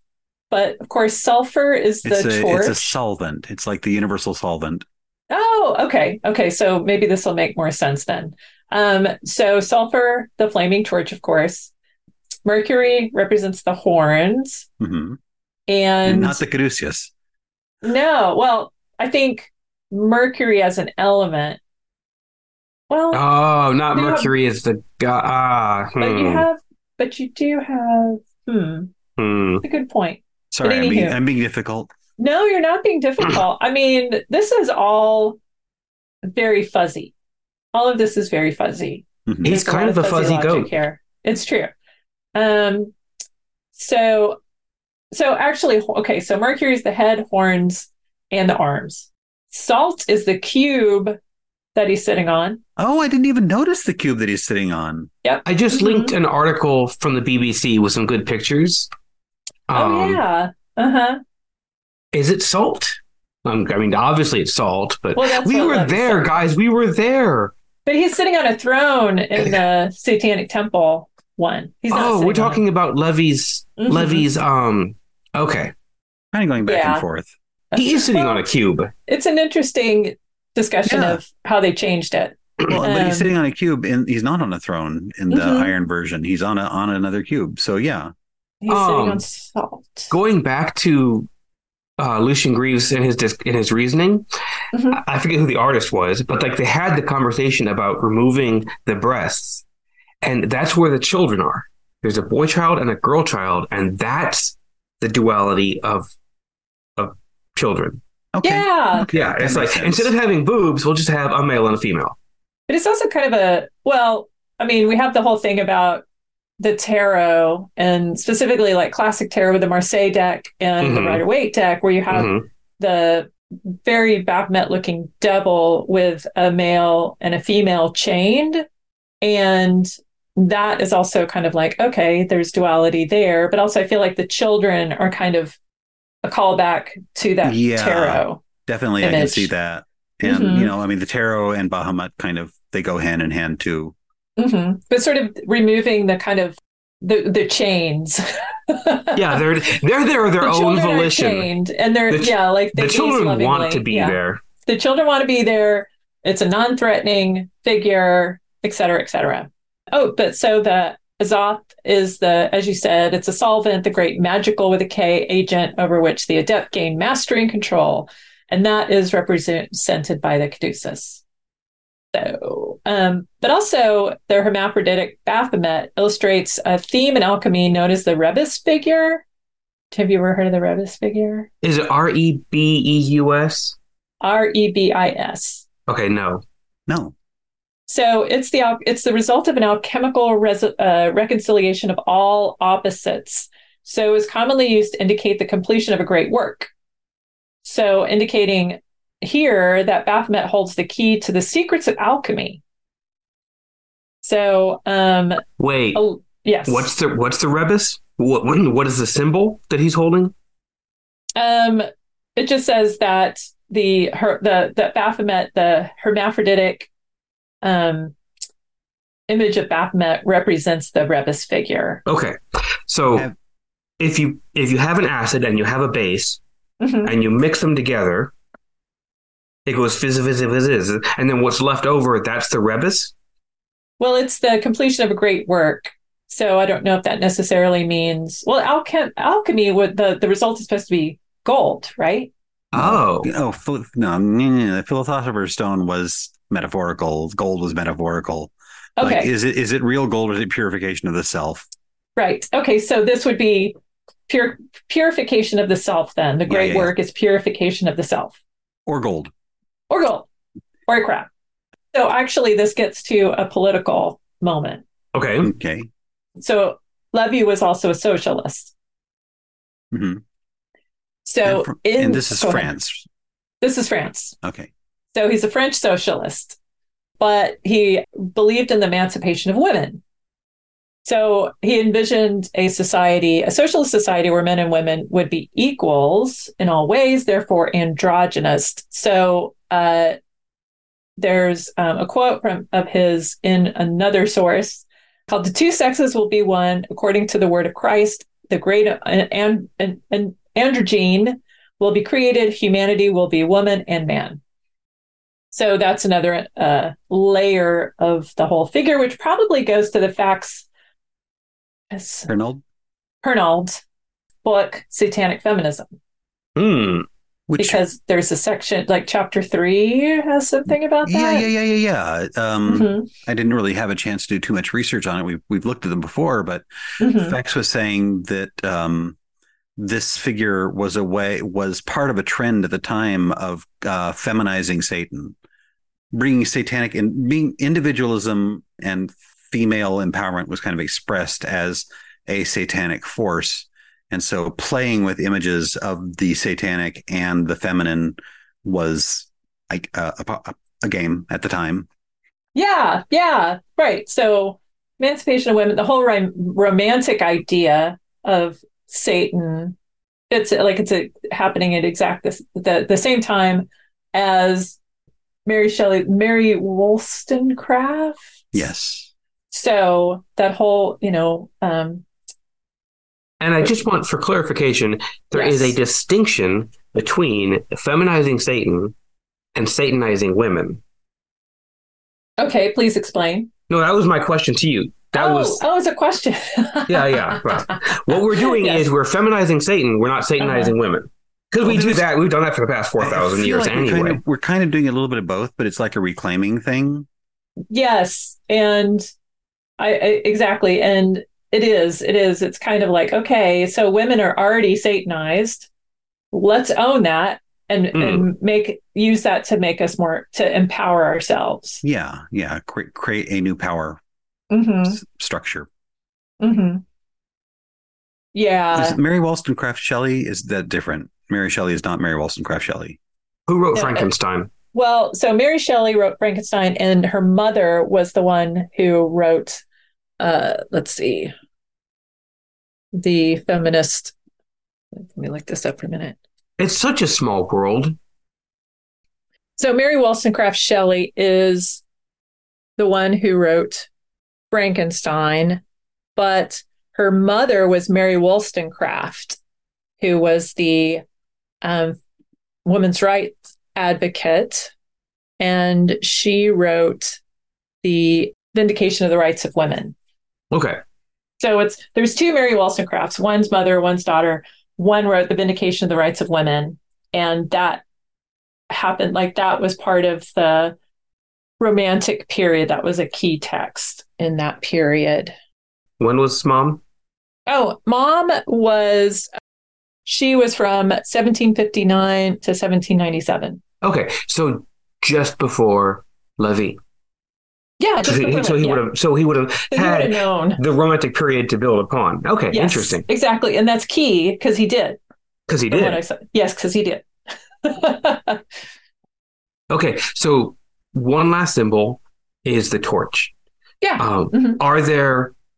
But of course, sulfur is the It's a torch. it's a solvent. It's like the universal solvent. Oh, okay. Okay. So maybe this will make more sense then. Um, so sulfur, the flaming torch, of course. Mercury represents the horns. hmm And Not the caduceus. no, well, I think mercury as an element Well, Oh, not Yeah. Mercury is the guy. Ah, hmm, but you have, but you do have. Hmm, hmm. that's a good point. Sorry, I'm being, anywho. I'm being difficult. No, you're not being difficult. I mean, this is all very fuzzy. All of this is very fuzzy. Mhm. There's He's kind lot of a fuzzy logic goat. here. It's true. Um, so, so actually, okay. So Mercury's the head, horns, and the arms. Salt is the cube that he's sitting on. Oh, I didn't even notice the cube that he's sitting on. I just Mhm. linked an article from the BBC with some good pictures. oh Um, yeah. Uh huh. Is it salt? Um, I mean, obviously it's salt, but Well, that's we what were looks there, like. guys. We were there. But he's sitting on a throne in the Satanic Temple one. He's not Oh, sitting we're on talking about Levy's. it. Mhm. Levy's. Um. Okay, Kind of going back Yeah. and forth. he is sitting Well, on a cube. It's an interesting discussion Yeah. of how they changed it. Well, but Um, he's sitting on a cube, and he's not on a throne in the Mhm. Iron version. He's on a, on another cube. So yeah, He's sitting Um, on salt. Going back to uh, Lucian Greaves and his dis- in his reasoning, Mhm. I- I forget who the artist was, but like they had the conversation about removing the breasts, and that's where the children are. There's a boy child and a girl child, and that's the duality of of children. okay. Yeah. Okay, yeah, that it's like makes sense. instead of having boobs, we'll just have a male and a female. But it's also kind of a well, I mean, we have the whole thing about the tarot and specifically like classic tarot with the Marseille deck and the Mhm. Rider Waite deck, where you have Mhm. the very Baphomet looking devil with a male and a female chained. And that is also kind of like, okay, there's duality there. But also, I feel like the children are kind of a callback to that Yeah. tarot. definitely, I can image. see that. And Mhm. you know, I mean, the tarot and Bahamut kind of they go hand in hand too. hmm Mm-hmm. But sort of removing the kind of the, the chains. Yeah, they're they're there of their the own children Are volition. chained and they're The ch- yeah, like they The gaze children want lovingly. to be Yeah. there. The children want to be there. It's a non-threatening figure, et cetera, et cetera. Oh, but so the Azoth is the, as you said, it's a solvent, the great magical with a K agent over which the adept gain mastery and control. And that is represented by the caduceus. So, um, but also their hermaphroditic Baphomet illustrates a theme in alchemy known as the Rebus figure. Have you ever heard of the Rebus figure? Is it R E B E U S? R E B I S. Okay, no. No, So it's the al- it's the result of an alchemical res- uh, reconciliation of all opposites. So is commonly used to indicate the completion of a great work. So indicating here that Baphomet holds the key to the secrets of alchemy. So um Wait. oh, yes. What's the what's the rebus? What what is the symbol that he's holding? Um, it just says that the her the that Baphomet, the hermaphroditic um image of Baphomet represents the rebus figure. Okay. So Have- if you if you have an acid and you have a base Mhm. and you mix them together, it goes fizz fizz fizz, fizz and then what's left over that's the rebus. Well, it's the completion of a great work. So I don't know if that necessarily means well, alchem- alchemy would the the result is supposed to be gold, right? Oh, oh ph- no, no, no, no, the philosopher's stone was metaphorical. Gold was metaphorical. Okay, Like, is it is it real gold or is it purification of the self? right. Okay, so this would be pure purification of the self. Then the Yeah, great yeah, yeah. work is purification of the self. Or gold? or gold or crap. So actually, this gets to a political moment. Mm. okay. Okay. So Levy was also a socialist. Mhm. So and, fr- in, and this is go ahead. France. This is France. Okay. So he's a French socialist, but he believed in the emancipation of women. So he envisioned a society, a socialist society where men and women would be equals in all ways, therefore androgynous. So uh, there's um, a quote from of his in another source called "The two sexes will be one, according to the word of Christ. The great and and, and, and androgyne will be created. Humanity will be woman and man." So that's another uh, layer of the whole figure, which probably goes to the facts. Yes, Arnold. Hernold book, Satanic Feminism. Hmm. Which because there's a section like chapter three has something about yeah, that. yeah, yeah, yeah, yeah. Um, Mhm, I didn't really have a chance to do too much research on it. We've we've looked at them before, but mhm. Fex was saying that um, this figure was a way was part of a trend at the time of uh, feminizing Satan, bringing satanic and being individualism and female empowerment was kind of expressed as a satanic force, and so playing with images of the satanic and the feminine was like uh, a, a po- a game at the time. Yeah, yeah, right. So, emancipation of women, the whole rom- romantic idea of Satan, it's like it's a, happening at exact this, the the same time as Mary Shelley, Mary Wollstonecraft. Yes. So that whole, you know, um, And I just want, for clarification, there is Yes. a distinction between feminizing Satan and Satanizing women. okay, please explain. No, that was my question to you. That oh, was oh, it's a question. yeah, yeah. right. What we're doing Yes. Uh-huh. is we're feminizing Satan. We're not Satanizing women because we Well, do there's- that. We've done that for the past four I thousand feel years like we're anyway. kind of- we're kind of doing a little bit of both, but it's like a reclaiming thing. Yes, and I, I exactly, and it is, it is. It's kind of like okay, so women are already satanized. Let's own that and Mm. and make use that to make us more to empower ourselves. Yeah, yeah. Create, create a new power hmm s- structure. hmm Yeah, is Mary Wollstonecraft Shelley is that different? Mary Shelley is not Mary Wollstonecraft Shelley. Who wrote Yeah. Frankenstein? Well, so Mary Shelley wrote Frankenstein, and her mother was the one who wrote, uh, let's see, the feminist. Let me look this up for a minute. It's such a small world. So Mary Wollstonecraft Shelley is the one who wrote Frankenstein, but her mother was Mary Wollstonecraft, who was the um, women's rights advocate, and she wrote the Vindication of the Rights of Women. Okay, So it's there's two Mary Wollstonecrafts, one's mother, one's daughter. One wrote the Vindication of the Rights of Women, and that happened like that was part of the romantic period. That was a key text in that period. when was mom? Oh, mom was she was from 1759 to 1797. Okay, so just before Levy. Yeah, So just he, before so that, he yeah. would have. So he would have So you would have had known. the romantic period to build upon. Okay, Yes, interesting. Exactly. And that's key because he did. Because he from what did. I saw. Yes, because he did. Okay, so one last symbol is the torch. yeah. Um, Mhm. Are there